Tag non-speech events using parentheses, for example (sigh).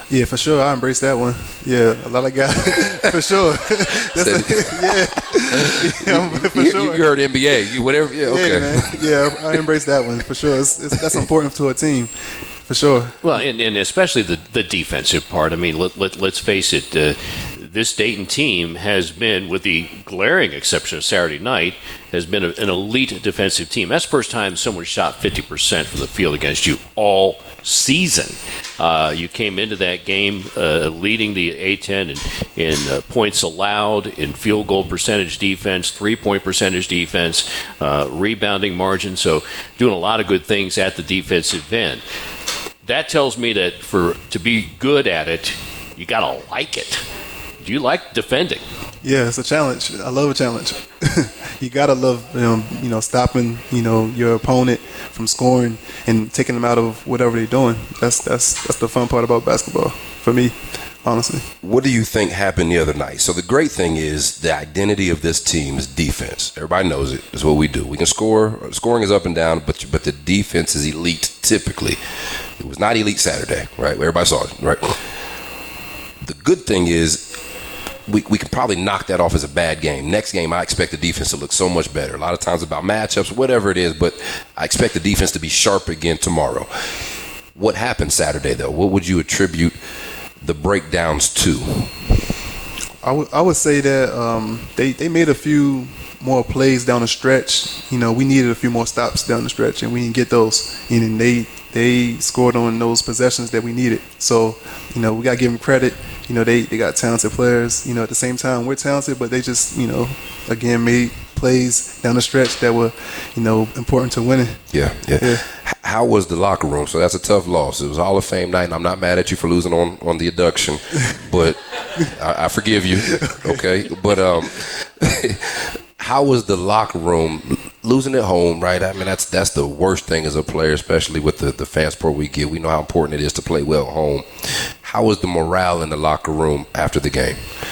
Yeah, for sure. I embrace that one. Yeah, a lot of guys, (laughs) for sure. (laughs) That's a, (laughs) yeah, yeah, for you, sure. you heard NBA, you whatever. Yeah, okay. Yeah, man. yeah, I embrace that one for sure. It's, it's, that's important to a team, for sure. Well, and, and especially the the defensive part. I mean, let, let let's face it. Uh, this Dayton team has been, with the glaring exception of Saturday night, has been a, an elite defensive team. That's the first time someone shot 50% from the field against you all season. Uh, you came into that game uh, leading the A10 in, in uh, points allowed, in field goal percentage defense, three point percentage defense, uh, rebounding margin. So, doing a lot of good things at the defensive end. That tells me that for to be good at it, you got to like it. Do you like defending? Yeah, it's a challenge. I love a challenge. (laughs) you gotta love, um, you know, stopping, you know, your opponent from scoring and taking them out of whatever they're doing. That's that's that's the fun part about basketball for me, honestly. What do you think happened the other night? So the great thing is the identity of this team is defense. Everybody knows it. It's what we do. We can score. Scoring is up and down, but but the defense is elite. Typically, it was not elite Saturday, right? Everybody saw it, right? The good thing is we, we can probably knock that off as a bad game. Next game, I expect the defense to look so much better. A lot of times about matchups, whatever it is, but I expect the defense to be sharp again tomorrow. What happened Saturday, though? What would you attribute the breakdowns to? I would I would say that um, they they made a few more plays down the stretch. You know, we needed a few more stops down the stretch, and we didn't get those. And they they scored on those possessions that we needed. So, you know, we got to give them credit. You know, they, they got talented players. You know, at the same time, we're talented, but they just, you know, again, made plays down the stretch that were, you know, important to winning. Yeah, yeah. yeah. How was the locker room? So that's a tough loss. It was Hall of Fame night, and I'm not mad at you for losing on, on the induction, (laughs) but I, I forgive you. Okay, but um, (laughs) how was the locker room losing at home? Right. I mean, that's that's the worst thing as a player, especially with the the fan support we get. We know how important it is to play well at home. How was the morale in the locker room after the game?